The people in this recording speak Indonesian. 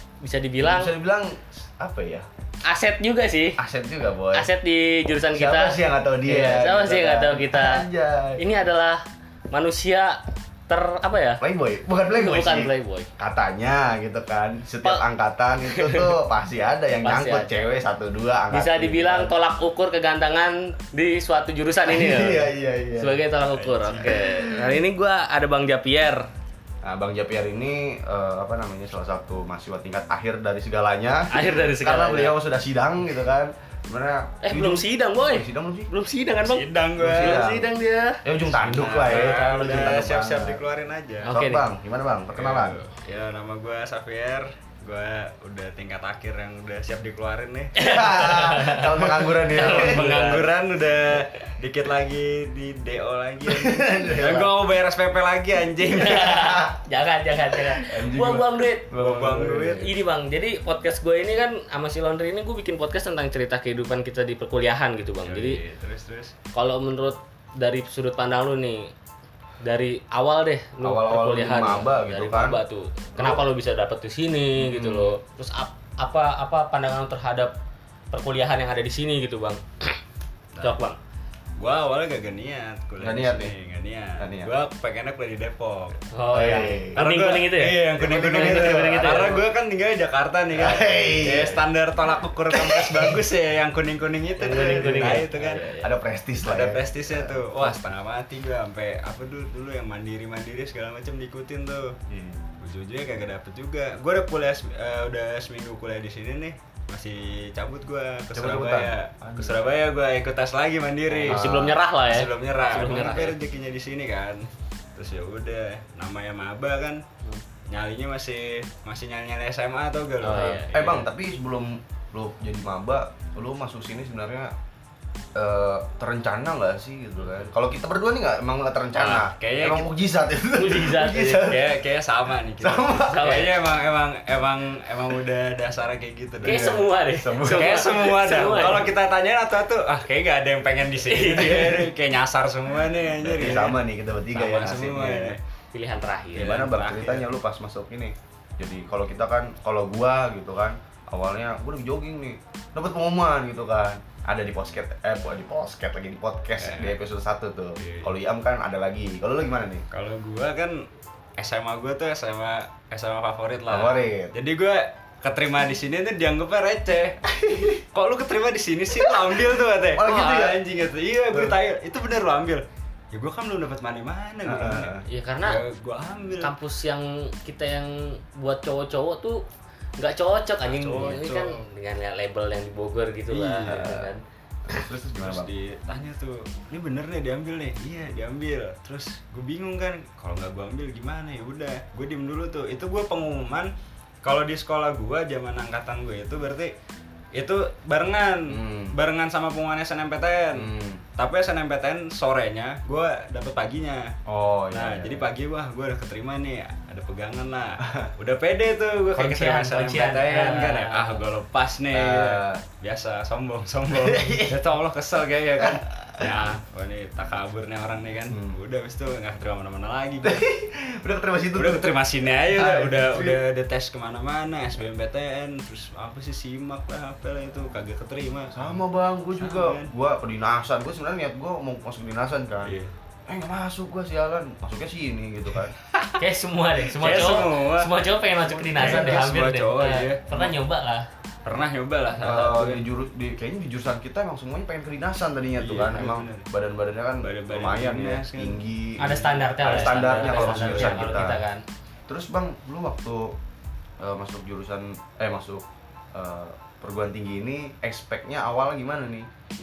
bisa dibilang Bisa dibilang apa ya? aset juga sih. Aset juga, boy. Aset di jurusan kita. Siapa sih yang nggak tahu dia? Iya, siapa gitu sih yang nggak kan? tahu kita? Anjay. Ini adalah manusia ter apa ya? Playboy, bukan Playboy Bukan sih. playboy. Katanya gitu kan, setiap Pal- angkatan itu tuh pasti ada yang Pasti nyangkut ada. cewek satu dua angkatan. Bisa dibilang tolak ukur kegantangan di suatu jurusan ini. Lon. iya, iya, iya. Sebagai tolak ukur. Oke. Hari Nah, ini gua ada Bang Japier. Nah, Bang Japier ini eh, apa namanya salah satu mahasiswa tingkat akhir dari segalanya. Akhir dari Karena segalanya. beliau sudah sidang gitu kan. Sebenarnya Eh belum sidang boy. Sidang belum sih? Belum sidang kan bang? Sidang gue. Belum Belum sidang. sidang dia. Ya ujung tanduk lah ya. Ujung Nah, udah tanduk siap-siap banget. dikeluarin aja. Oke Sok, nih. bang, gimana bang? Perkenalan. Ya nama gue Safir. Gue udah tingkat akhir yang udah siap dikeluarin nih. Iya. Calon pengangguran ya. Pengangguran udah dikit lagi di DO lagi. Dan gue mau bayar SPP lagi anjing. Ah. Jangan jangan jangan. Anjing Buang buang gua. duit. Buang buang duit. Ini bang, jadi podcast gue ini kan sama si Laundry ini gue bikin podcast tentang cerita kehidupan kita di perkuliahan gitu Iya, bang. Jadi Yoi, terus terus. kalau menurut dari sudut pandang lu nih dari awal deh lu Awal-awal lu perkuliahan maba gitu dari kan. maba tuh kenapa lu bisa dapet di sini gitu loh terus ap- apa apa pandangan lu terhadap perkuliahan yang ada di sini gitu bang cocok bang Gue awalnya gak niat kuliah Gak di niat sini, nih? gak niat. Gak niat. Gue pengennya kuliah di Depok. oh Hey. iya Karena kuning gua- kuning itu ya Iya, yang kuning kuning, Kuning-kuning itu. itu, kuning itu. Karena gue kan tinggal di Jakarta nih kan. Hey. Ya, standar tolak ukur kampus bagus ya, yang kuning kuning itu. Yang kuning-kuning Nah, ya. itu kan. Iya, iya. Ada prestis lah. Ada ya. prestisnya tuh. Wah, setengah mati gue sampai apa dulu dulu yang mandiri mandiri segala macam diikutin tuh. Iya. Ujung-ujungnya kagak dapet juga. Gue udah kuliah sem- eh, udah seminggu kuliah di sini nih masih cabut gue ke Cabut-cabutan. Surabaya. Ke Surabaya gue ikut tes lagi mandiri. masih belum nyerah lah ya Sebelum nyerah. Sebelum Emang nyerah, tapi ya. rezekinya di sini kan. Terus ya udah, namanya maba kan. Nyalinya masih masih nyali-nyali SMA atau gak lo? Oh, iya. Eh bang, tapi sebelum lu jadi maba, lu masuk sini sebenarnya eh, terencana nggak sih gitu kan? Kalau kita berdua nih nggak emang nggak terencana. Nah, kayaknya emang kita- iya. mukjizat itu. Mukjizat, Kayak kayak sama nih kita. Sama. Kayaknya emang emang emang emang udah dasarnya kayak gitu kayak dah. semua deh Semua. Kayak semua dah. Semua. Kalau kita tanyain atau tuh ah kayak gak ada yang pengen di Iya. sini. Dia kayak nyasar semua nih anjir. Jadi sama nih kita bertiga Sama ya semua nasibnya. ya. pilihan terakhir Gimana bang Terakhir. ceritanya lu pas masuk ini? Jadi kalau kita kan, kalau gua gitu kan, awalnya gua lagi jogging nih, dapat pengumuman gitu kan, ada di podcast, eh bukan di podcast lagi di podcast Eh. di episode 1 tuh. Iya. Kalau Iam kan ada lagi. Kalau lu gimana nih? Kalau gua kan SMA gua tuh SMA SMA favorit lah. Favorit. Jadi gua keterima di sini tuh dianggapnya receh. Kok lu keterima di sini sih lu ambil tuh katanya. Oh, gitu ya? anjing gitu. Iya, gua tanya, itu bener lu ambil. Ya gua kan belum dapat mana-mana gua. Ah. bilang. ya karena Ya, gua ambil. kampus yang kita yang buat cowok-cowok tuh nggak cocok anjing Nggak ini cocok. kan dengan label yang di Bogor gitu lah Iya. gitu kan. Terus terus gimana Terus bang? ditanya tuh, ini bener nih diambil nih? Iya diambil. Terus gue bingung kan, kalau nggak gue ambil gimana ya udah. Gue diem dulu tuh. Itu gue pengumuman. Kalau di sekolah gue zaman angkatan gue itu berarti itu barengan, Hmm. barengan sama pengumuman SNMPTN. Hmm. Tapi SNMPTN sorenya, gue dapet paginya. Oh iya. nah, iya. jadi pagi wah gue udah keterima nih, ada pegangan lah. Udah pede tuh gue kayak Kuncian, keterima kuncian. SNMPTN kan ya. Ah. Ah, gue lepas nih. Ah. Iya. Biasa sombong, sombong. ya tau Allah kesel kayaknya kan. Ya, wah nih tak kabur nih orang nih kan. Hmm. Udah abis itu nggak keterima mana-mana lagi. gua. udah keterima situ. udah keterima sini aja udah Ah, udah, iya. udah ada tes kemana-mana SBMPTN terus apa sih simak lah apa lah itu kagak keterima sama bang, gue juga, Sama, kan? gue kedinasan, gue sebenarnya niat gue mau masuk dinasan kan, Iya. eh nggak masuk gue sialan, masuknya sini gitu kan, Kayak semua deh, semua Kayak cowok, semua. semua cowok pengen masuk kedinasan deh Iya, hampir semua deh. cowok, Nah, iya. Pernah nyoba lah. pernah nyoba lah salah Eh, satu kan. di jurus, di, kayaknya di jurusan kita emang semuanya pengen kedinasan tadinya tuh Iya, kan, iya, emang bener. badan-badannya kan Badan-badan lumayan ya, dinas, kan. tinggi, Ada standarnya ada lah, standarnya standar- ada kalau masuk standarnya jurusan kalau kita. kita kan. Terus bang, lu waktu eh, masuk jurusan, eh masuk eh, perguruan tinggi ini, expect-nya awal gimana nih?